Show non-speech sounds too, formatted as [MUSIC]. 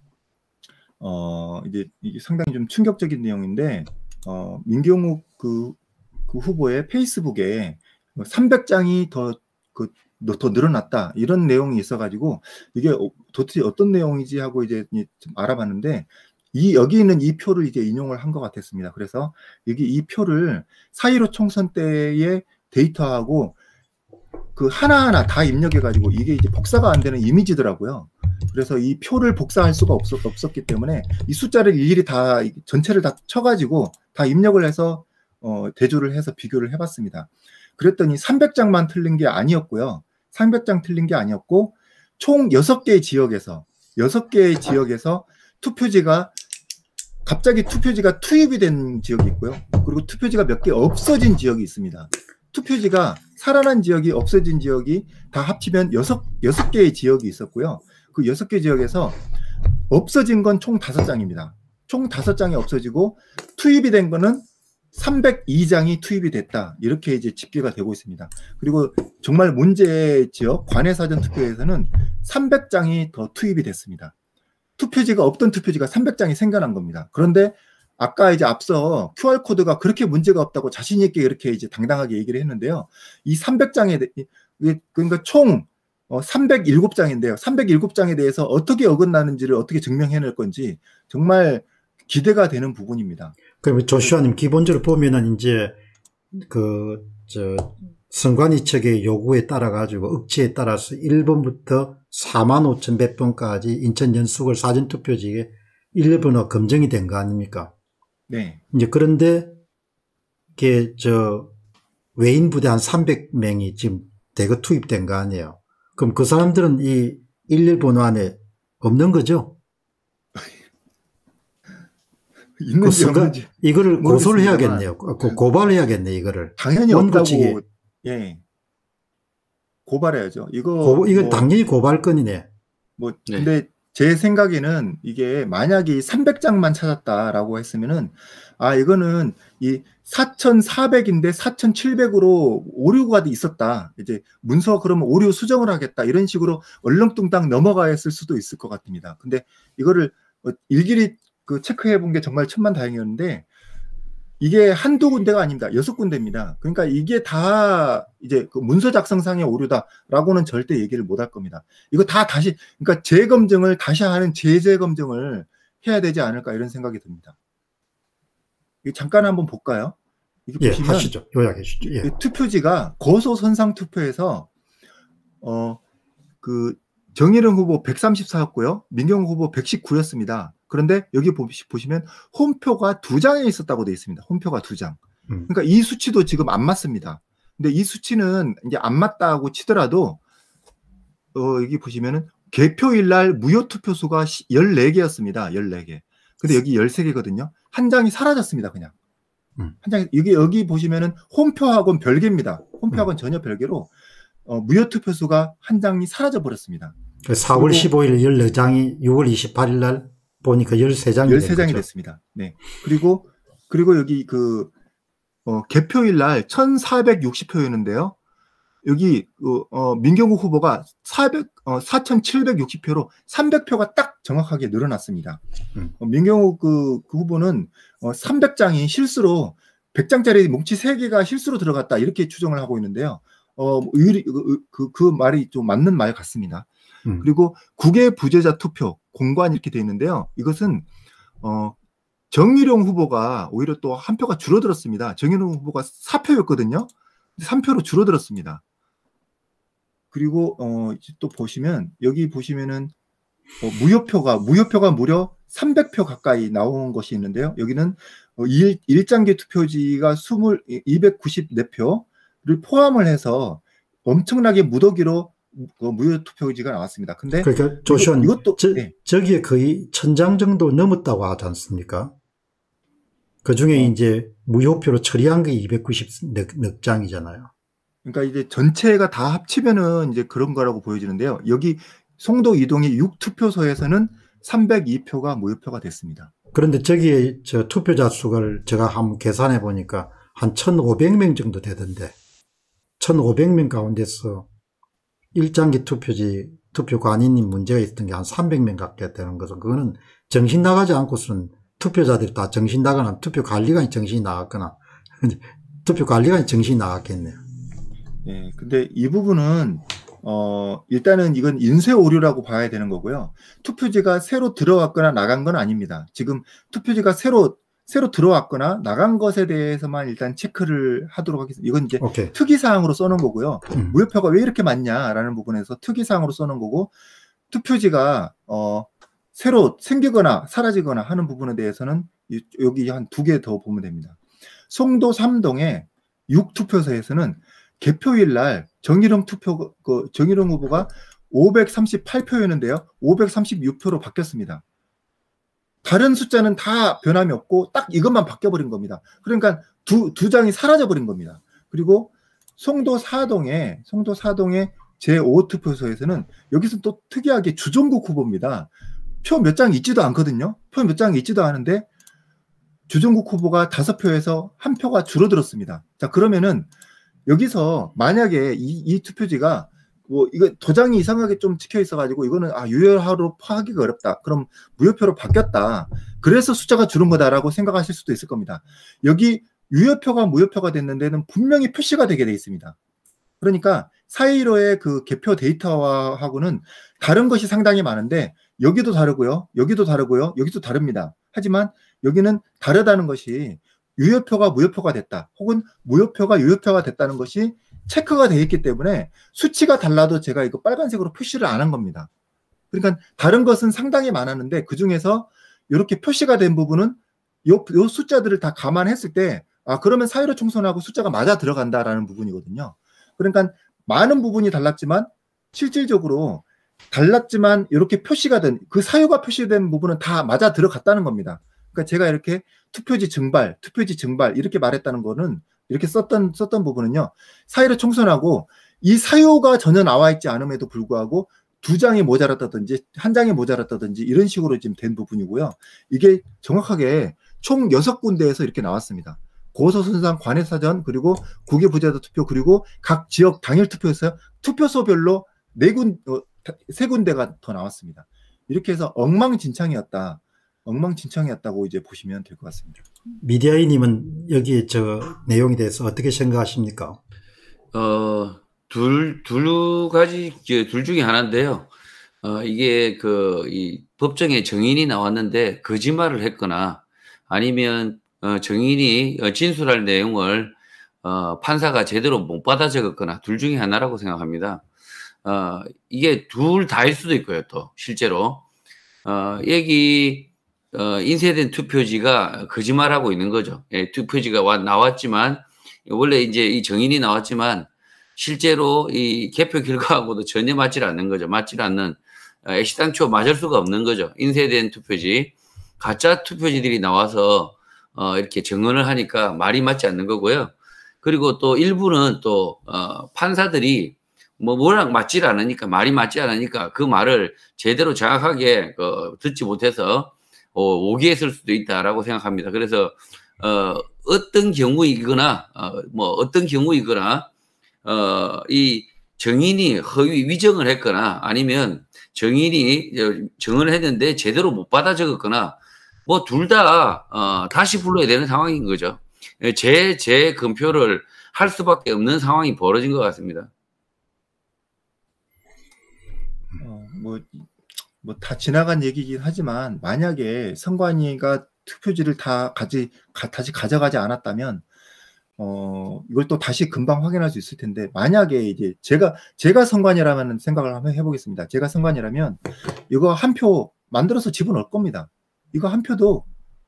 어, 이제 이게 상당히 좀 충격적인 내용인데, 어, 민경욱 그, 그 후보의 페이스북에 300장이 더, 그, 더 늘어났다. 이런 내용이 있어가지고, 이게 어, 도대체 어떤 내용이지 하고 이제 좀 알아봤는데, 이, 여기 있는 이 표를 이제 인용을 한 것 같았습니다. 그래서 여기 이 표를 4.15 총선 때의 데이터하고 그 하나하나 다 입력해가지고 이게 이제 복사가 안 되는 이미지더라고요. 그래서 이 표를 복사할 수가 없었, 없었기 때문에 이 숫자를 일일이 다 전체를 다 쳐가지고 다 입력을 해서 어, 대조를 해서 비교를 해봤습니다. 그랬더니 300장만 틀린 게 아니었고요. 300장 틀린 게 아니었고 총 6개의 지역에서 6개의 지역에서 투표지가 갑자기 투표지가 투입이 된 지역이 있고요. 그리고 투표지가 몇 개 없어진 지역이 있습니다. 투표지가 살아난 지역이 없어진 지역이 다 합치면 여섯 여섯 개의 지역이 있었고요. 그 여섯 개 지역에서 없어진 건 총 다섯 장입니다. 총 다섯 장이 없어지고 투입이 된 거는 302장이 투입이 됐다. 이렇게 이제 집계가 되고 있습니다. 그리고 정말 문제 지역 관외 사전 투표에서는 300장이 더 투입이 됐습니다. 투표지가 없던 투표지가 300장이 생겨난 겁니다. 그런데 아까 이제 앞서 QR코드가 그렇게 문제가 없다고 자신있게 이렇게 이제 당당하게 얘기를 했는데요. 이 300장에, 그러니까 총 307장인데요. 어, 307장에 대해서 어떻게 어긋나는지를 어떻게 증명해낼 건지 정말 기대가 되는 부분입니다. 그러면 조슈아님 기본적으로 보면은 이제 그, 저, 선관위 측의 요구에 따라 가지고 억지에 따라서 1번부터 4만 5천 몇 번까지 인천 연수구 사전투표지에 일본어 검증이 된 거 아닙니까? 네. 이제 그런데 이게 저 외인 부대 한 300명이 지금 대거 투입된 거 아니에요. 그럼 그 사람들은 이 일일번호 안에 없는 거죠? [LAUGHS] 있는지 그 없는지 이거를 고소를 해야겠네요. 고, 고발을 해야겠네 이거를. 당연히 없다고. 예. 고발해야죠. 이거 고, 이건 뭐, 당연히 고발건이네. 뭐 네. 근데 제 생각에는 이게 만약에 300장만 찾았다라고 했으면은 아 이거는 이 4,400인데 4,700으로 오류가 있었다. 이제 문서 그러면 오류 수정을 하겠다. 이런 식으로 얼렁뚱땅 넘어가했을 수도 있을 것 같습니다. 근데 이거를 어, 일일이 그 체크해 본 게 정말 천만 다행이었는데 이게 한두 군데가 아닙니다. 여섯 군데입니다. 그러니까 이게 다 이제 그 문서 작성상의 오류다라고는 절대 얘기를 못 할 겁니다. 이거 다 다시 그러니까 재검증을 다시 하는 재재검증을 해야 되지 않을까 이런 생각이 듭니다. 잠깐 한번 볼까요? 이게 예, 보시면 하시죠. 요약해 주시죠. 예. 투표지가 고소 선상 투표에서 어 그 정일영 후보 134였고요. 민경 후보 119였습니다. 그런데 여기 보시면 홈표가 두 장에 있었다고 되어 있습니다. 홈표가 두 장. 음. 그러니까 이 수치도 지금 안 맞습니다. 근데 이 수치는 이제 안 맞다고 치더라도 어, 여기 보시면은 개표일 날 무효 투표 수가 14개였습니다. 14개. 근데 여기 13개거든요. 한 장이 사라졌습니다, 그냥. 음. 한 장이 여기 여기 보시면은 홈표하고는 별개입니다. 홈표하고는 음. 전혀 별개로 어, 무효 투표 수가 한 장이 사라져 버렸습니다. 4월 15일 14장이 6월 28일 날 보니까 13장이 13장이 됐습니다. 네. 그리고 그리고 여기 그 어, 개표일 날 1460표였는데요. 여기 그, 어, 민경욱 후보가 400, 어, 4,760표로 300표가 딱 정확하게 늘어났습니다. 음. 어, 민경욱 그, 그 후보는 어, 300장이 실수로 100장짜리 뭉치 3개가 실수로 들어갔다 이렇게 추정을 하고 있는데요. 어, 의, 그, 그, 그 말이 좀 맞는 말 같습니다. 음. 그리고 국외 부재자 투표 공관 이렇게 돼 있는데요. 이것은 어 정일용 후보가 오히려 또 한 표가 줄어들었습니다. 정일용 후보가 4표였거든요. 3표로 줄어들었습니다. 그리고 어, 또 보시면 여기 보시면은 어, 무효표가 무효표가 무려 300표 가까이 나온 것이 있는데요. 여기는 어, 일, 일장기 투표지가 20, 294표를 포함을 해서 엄청나게 무더기로 그 무효 투표지가 나왔습니다. 근데 그러니까 조션 이것도 저, 네. 저기에 거의 천장 정도 넘었다고 하지 않습니까? 그 중에 어. 이제 무효표로 처리한 게 290넉 장이잖아요. 그러니까 이제 전체가 다 합치면은 이제 그런 거라고 보여지는데요. 여기 송도 이동의 6투표소에서는 302표가 무효표가 됐습니다. 그런데 저기에 저 투표자 수를 제가 한번 계산해 보니까 한 1,500명 정도 되던데 1,500명 가운데서 1장기 투표지 투표 관인이 문제가 있었던 게 한 300명 가까이 되는 것은 그거는 정신 나가지 않고서는 투표자들이 다 정신 나거나 투표 관리관이 정신이 나갔거나 [LAUGHS] 투표 관리관이 정신이 나갔겠네요. 예, 근데 이 부분은 어, 일단은 이건 인쇄 오류라고 봐야 되는 거고요. 투표지가 새로 들어왔거나 나간 건 아닙니다. 지금 투표지가 새로 새로 들어왔거나 나간 것에 대해서만 일단 체크를 하도록 하겠습니다. 이건 이제 오케이. 특이사항으로 써놓은 거고요. 음. 무효표가 왜 이렇게 많냐라는 부분에서 특이사항으로 써놓은 거고 투표지가 어, 새로 생기거나 사라지거나 하는 부분에 대해서는 이- 여기 한 두 개 더 보면 됩니다. 송도 3동의 6투표소에서는 개표일 날 정일영 투표 그 정일영 후보가 538표였는데요. 536표로 바뀌었습니다. 다른 숫자는 다 변함이 없고 딱 이것만 바뀌어버린 겁니다. 그러니까 두, 두 장이 사라져버린 겁니다. 그리고 송도 사동에 송도 사동의 제5투표소에서는 여기서 또 특이하게 주종국 후보입니다. 표 몇 장 있지도 않거든요. 표 몇 장 있지도 않은데 주종국 후보가 다섯 표에서 한 표가 줄어들었습니다. 자 그러면은 여기서 만약에 이, 이 투표지가 뭐 이거 도장이 이상하게 좀 찍혀 있어가지고 이거는 아 유효하로 파악하기가 어렵다. 그럼 무효표로 바뀌었다. 그래서 숫자가 줄은 거다라고 생각하실 수도 있을 겁니다. 여기 유효표가 무효표가 됐는 데는 분명히 표시가 되게 돼 있습니다. 그러니까 4.15의 그 개표 데이터하고는 다른 것이 상당히 많은데 여기도 다르고요. 여기도 다르고요. 여기도 다릅니다. 하지만 여기는 다르다는 것이 유효표가 무효표가 됐다. 혹은 무효표가 유효표가 됐다는 것이 체크가 되어 있기 때문에 수치가 달라도 제가 이거 빨간색으로 표시를 안 한 겁니다. 그러니까 다른 것은 상당히 많았는데 그 중에서 이렇게 표시가 된 부분은 요, 요 숫자들을 다 감안했을 때 아, 그러면 사유로 총선하고 숫자가 맞아 들어간다라는 부분이거든요. 그러니까 많은 부분이 달랐지만 실질적으로 달랐지만 이렇게 표시가 된 그 사유가 표시된 부분은 다 맞아 들어갔다는 겁니다. 그러니까 제가 이렇게 투표지 증발, 투표지 증발 이렇게 말했다는 거는 이렇게 썼던 썼던 부분은요. 사유를 총선하고 이 사유가 전혀 나와 있지 않음에도 불구하고 두 장이 모자랐다든지 한 장이 모자랐다든지 이런 식으로 지금 된 부분이고요. 이게 정확하게 총 여섯 군데에서 이렇게 나왔습니다. 고소선상 관외사전 그리고 국외 부재자 투표 그리고 각 지역 당일 투표에서 투표소별로 네군세 군데가 더 나왔습니다. 이렇게 해서 엉망진창이었다. 엉망진창이었다고 이제 보시면 될 것 같습니다. 미디아이님은 여기 저 내용에 대해서 어떻게 생각하십니까? 어, 둘, 둘 가지, 둘 중에 하나인데요. 어, 이게 그, 이 법정에 정인이 나왔는데 거짓말을 했거나 아니면 어, 정인이 어, 진술할 내용을 어, 판사가 제대로 못 받아 적었거나 둘 중에 하나라고 생각합니다. 어, 이게 둘 다일 수도 있고요, 또, 실제로. 어, 여기, 어, 인쇄된 투표지가 거짓말하고 있는 거죠. 예, 투표지가 와, 나왔지만, 원래 이제 이 정인이 나왔지만, 실제로 이 개표 결과하고도 전혀 맞질 않는 거죠. 맞질 않는, 어, 애시당초 맞을 수가 없는 거죠. 인쇄된 투표지. 가짜 투표지들이 나와서, 어, 이렇게 증언을 하니까 말이 맞지 않는 거고요. 그리고 또 일부는 또, 어, 판사들이 뭐 뭐랑 맞질 않으니까 말이 맞지 않으니까 그 말을 제대로 정확하게 그 듣지 못해서 어, 오기했을 수도 있다라고 생각합니다. 그래서 어, 어떤 경우이거나 어, 뭐 어떤 경우이거나 어, 이 정인이 허위 위정을 했거나 아니면 정인이 정을 했는데 제대로 못 받아 적었거나 뭐 둘 다 어, 다시 불러야 되는 상황인 거죠. 재, 재 검표를 할 수밖에 없는 상황이 벌어진 것 같습니다. 어, 뭐, 뭐 다 지나간 얘기긴 하지만 만약에 선관위가 투표지를 다 가지 가, 다시 가져가지 않았다면 어 이걸 또 다시 금방 확인할 수 있을 텐데 만약에 이제 제가 제가 선관위라면 생각을 한번 해보겠습니다. 제가 선관위라면 이거 한 표 만들어서 집어넣을 겁니다. 이거 한 표도